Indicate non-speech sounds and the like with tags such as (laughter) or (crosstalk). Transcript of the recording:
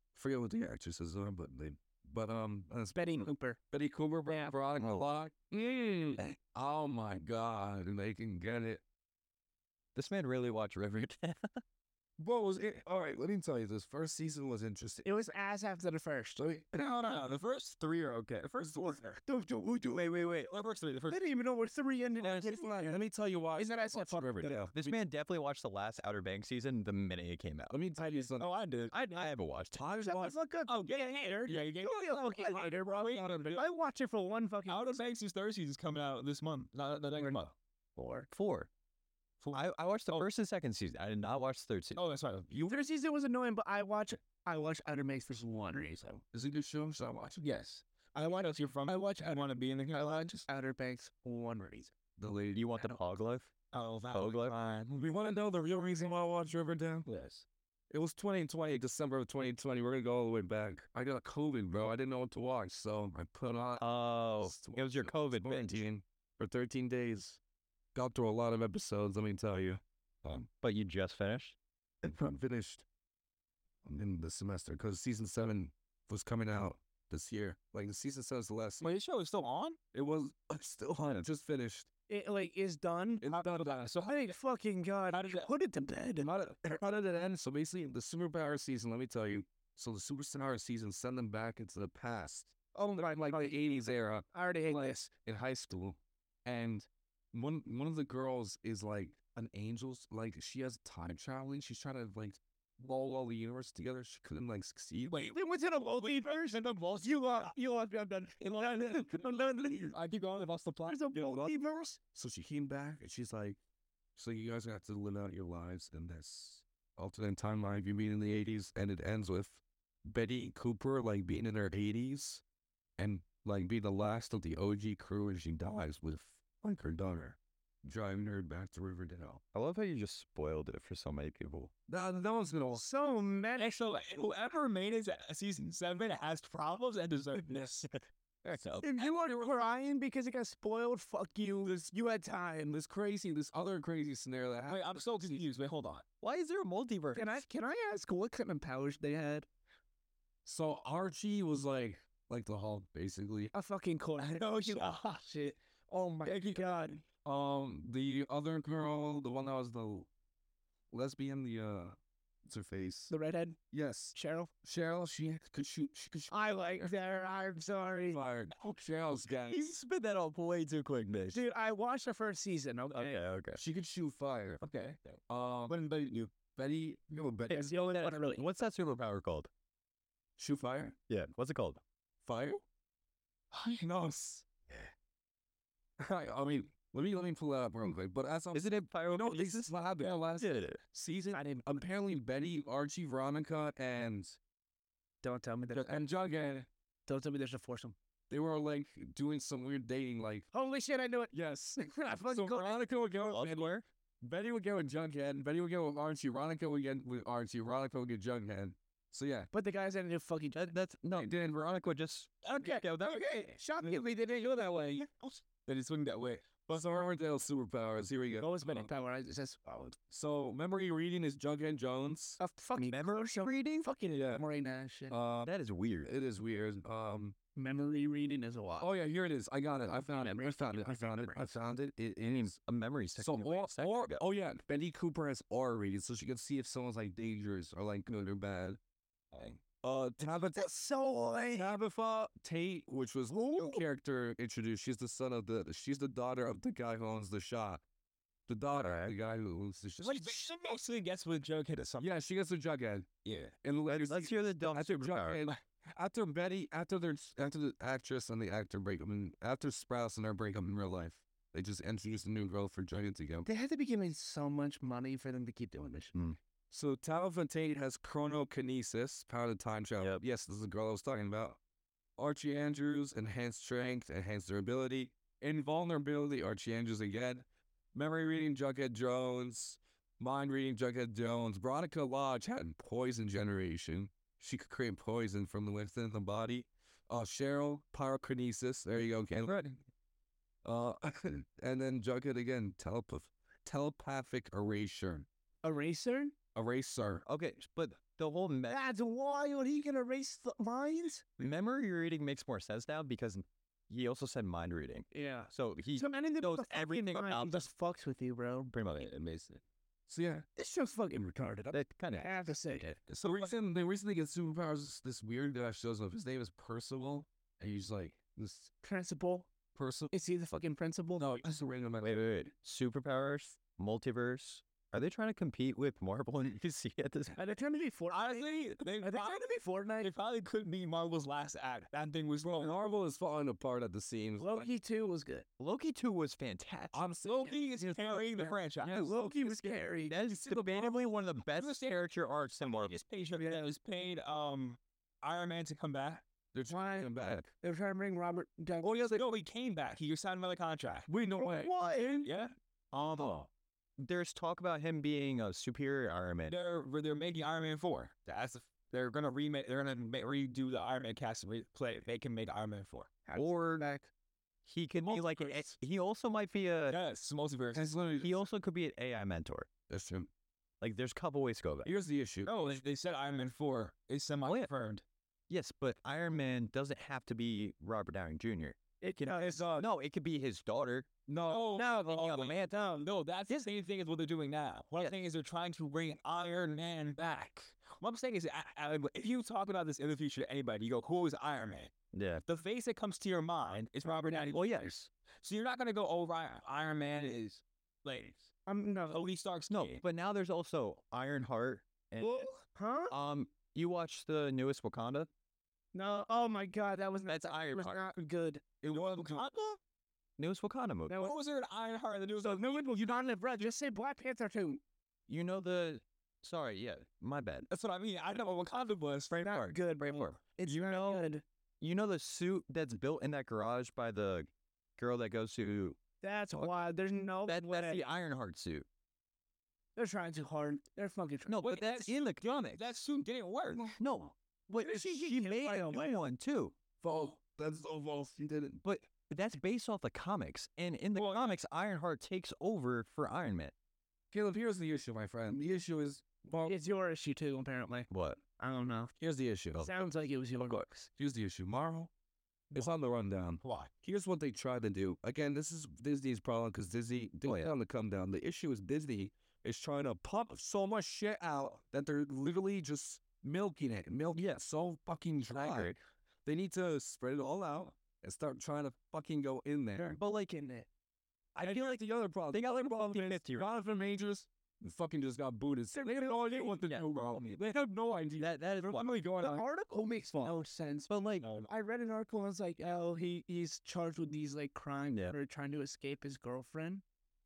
forget what the actresses are, but they. But um, that's Betty Mm. Cooper. Betty Cooper, yeah. Veronica Locke. Mm. Oh my God, and they can get it. This man really watched Riverdale. (laughs) What was it? All right, let me tell you this. First season was interesting. It was ass after the first. Let me, No, uh, no, no. The first three are okay. The first four. Don't do what do. Wait, wait, wait. The first three. The They (laughs) first. didn't even know where three ended. let me tell you why. Isn't that I said Watch fuck Riverdale. this man definitely watched the last Outer Banks season the minute it came out. (laughs) Let me tell you something. Oh, I did. (laughs) I, I haven't watched it. I just Shut the watched. fuck up. Oh, yeah, yeah, yeah. yeah, yeah. Oh, yeah, okay, later, bro. I watched it for one fucking Out of Banks' third season's coming out this month. Not not next month. four. Four. Four. I, I watched the first and second season. I did not watch the third season. Oh, that's right. You Third season was annoying, but I watch I watched Outer Banks for one reason. Oh. Is it a good show? Should I watch it? yes. I want to hear from. I watch. I want to be in the guy. I just. Outer Banks, one reason. The lady. You want I the don't- Pog Life? Oh, that Oh, was Glenn? fine. We want to know the real reason why I watched Riverdale. Yes. It was 2020, December of 2020. We're gonna go all the way back. I got COVID, bro. I didn't know what to watch, so I put on. Oh, It's it was your COVID binge, quarantine for 13 days. Got through a lot of episodes. Let me tell you. but you just finished. (laughs) I'm finished in the semester because season seven was coming out this year. Like the season seven's the last. Wait, the show is still on? It was it's still on. It just finished. It like is done. It's done, done. So how Thank fucking God. How did that- Put it to bed. How did, how did it end? So basically, the superpower season, let me tell you. So the superpower season sent them back into the past. Oh, like, like the 80s era I already hate Like- this. in high school. And one one of the girls is like an angel's, like she has time traveling. She's trying to like lull all the universe together. She couldn't like succeed. Wait, We went to the multiverse and the multiverse. You are, you are, I'm done. I keep going. I lost the plot. There's a multiverse. So she came back and she's like, So you guys have to live out your lives in this alternate timeline you meet in the 80s. And it ends with Betty Cooper like being in her 80s and like being the last of the OG crew. And she dies with like her daughter driving her back to Riverdale. I love how you just spoiled it for so many people. That, that one's been all So many. So (laughs) whoever made it to season seven has problems and deserves this. (laughs) so, If you (laughs) are crying because it got spoiled, fuck you. You had time. this crazy, this other crazy scenario that happened. wait, I'm so confused. Wait, hold on. Why is there a multiverse? Can I can I ask what kind of powers they had? So Archie was like, like the Hulk, basically. I fucking (laughs) caught. I know you- Oh (laughs) shit. Oh my god. Um, the other girl, the one that was the lesbian, the uh, what's her face? The redhead yes, Cheryl. Cheryl. She could shoot. She could shoot I (laughs) like her. I'm sorry, (laughs) fire. Cheryl's guy. You spit that off way too quick, Nish. dude. I watched the first season. Okay. Yeah, okay. She could shoot fire. Oh, Okay. Um, What did Betty do? Betty, you know Betty, It's the only one I really. What's that superpower called? shoot fire, Yeah, what's it called? fire. (laughs) I know. s- I mean, let me let me pull it up real quick. But as I'm, Isn't it pyro? no, this is lab yeah, last it. season. I didn't. Apparently, Betty, Archie, Veronica, and Don't tell me that. and Jughead, Don't tell me there's a foursome. they were like doing some weird dating, like. Holy shit! I knew it. Yes. (laughs) I so fucking caught. Veronica would go and where? Betty would go with Jughead. Betty would go with Archie. Veronica would get with Archie. Veronica would get Jughead. So yeah. But the guys ended up fucking. That, that's no. Hey, Dan, Veronica just Okay. Yeah, that- okay. Shockingly, they didn't go that way. They just swing that way. Buzz Riverdale superpowers. Here we go. Always been a power. I just oh, So memory reading is Jughead Jones. a fucking memory reading. Fucking Yeah. memory nah, shit. Uh, that is weird. it is weird. Um. Oh, memory reading is a lot. Oh yeah, here it is. I got it. I found it. I found it. I found it. I found it. It, it is. A memory So technically. or, Second or ago. oh yeah, Betty Cooper has R rating, so she can see if someone's like dangerous or like good or bad. Uh, Tabitha so Tabitha Tate, which was the new character introduced. She's the son of the. She's the daughter of the guy who owns the shop. The daughter, the guy who owns the shop. Like, they should mostly guess with Jughead or something. yeah, she gets a jughead. Yeah. And later, Let's hear the dumb after superpower. jughead, after Betty, after their after the actress and the actor break up, and after Sprouse and her breakup in real life, they just introduced a new girl for Jughead to go. They had to be giving so much money for them to keep doing this. So Tabitha Tate has chronokinesis, power to time travel. Yep. Yes, this is the girl I was talking about. Archie Andrews, enhanced strength, enhanced durability, invulnerability, Archie Andrews again. Memory reading, Jughead Jones. Mind reading, Jughead Jones. Veronica Lodge had poison generation. She could create poison from the within the body. Uh, Cheryl, pyrokinesis. There you go, Ken. Uh, (laughs) and then Jughead again, telepath- telepathic erasure. Eraser? Eraser. Okay, but the whole me- That's wild. He can erase the minds? memory reading makes more sense now because he also said mind reading. Yeah. So he So anything knows with the fucking everything mind about just fucks with you, bro. pretty much amazing. So yeah, This show's fucking retarded. That kind I of have to say. So the reason they recently get superpowers is this weird guy shows up. His name is Percival, and he's like this Principal. Percival. Is he the fucking principal? No, that's a random man. wait, wait, wait. Superpowers, multiverse. Are they trying to compete with Marvel and DC at (laughs) this? Are they trying to be Fortnite? Honestly, they, Are they trying to be Fortnite? it probably could be Marvel's last act. That thing was (laughs) wrong. Marvel is falling apart at the seams. Loki 2 was good. Loki two was fantastic. I'm so Loki is carrying the franchise. Yeah, Loki was scary. that is debatably one (laughs) of the best character arcs in Marvel. It's paid. It was paid. Um, Iron Man to come back. they're trying to come back. They were trying to bring Robert down. Oh yeah, like, no, he came back. He signed another contract. Wait, no way. What? Yeah. Um, there's talk about him being a superior Iron Man. They're they're making Iron Man four. That's the, they're gonna remake. They're gonna ma- redo the Iron Man cast. and Play. They can make Iron Man four. Or he could be like an, Multiverse. he also might be a Yes, multiverse. That's literally he also could be an AI mentor. that's true. Like there's a couple ways to go about. it. Here's the issue. No, Oh, they, they said Iron Man four is semi Oh, confirmed. Yes, but Iron Man doesn't have to be Robert Downey Jr. It, Can- uh, It's uh, No, it could be his daughter. no, No, the oh, young wait. man. no, no. That's the same thing as what they're doing now. What I'm saying is they're trying to bring Iron Man back. What I'm saying is, I, I, if you talk about this in the future to anybody, you go, "Who is Iron Man?" Yeah. The face that comes to your mind is Robert Downey. Well, yes. So you're not gonna go, "Oh, Ri- Iron Man is like I'm no. Tony Stark's No, kid." but now there's also Ironheart. And, Huh? um, you watch the newest Wakanda? No. Oh my god, that was That's that was Ironheart. not good. It was Uh-huh. Wakanda? Newest Wakanda movie. That was What was there an Ironheart in the news? so no one will you not live, bro. Just say Black Panther too. You know the. Sorry, yeah, my bad. That's what I mean. I know what Wakanda was. Frank Not Mark. good, bro. It's You not know- good. You know the suit that's built in that garage by the girl that goes to. That's why there's no That, that's way. the Ironheart suit. They're trying too hard. They're fucking trying. No, Wait, but that's that's- in the comic. That suit didn't work. No, but Didn't she, she get she killed made by a a new one too. False. That's so false. He didn't. But but that's based off the comics, and in the Well, comics, Ironheart takes over for Iron Man. Caleb, here's the issue, my friend. The issue is well. It's your issue too, apparently. What? I don't know. Here's the issue. Oh. Sounds like it was your books. Here's the issue, Marvel. It's on the rundown. Why? Here's what they tried to do. Again, this is Disney's problem because Disney Disney yeah. on the come down. The issue is Disney is trying to pump so much shit out that they're literally just milking it, milking it so fucking dry. They need to spread it all out and start trying to fucking go in there. But like in it, I feel like the other problem. They got like problem is Jonathan Majors fucking just got booted. They don't know what to Yeah. do, bro. They have no idea. that that is They're why- literally going The on. article makes no sense. But like, No, no. I read an article and it's like, oh, he he's charged with these like crimes Yeah. for trying to escape his girlfriend.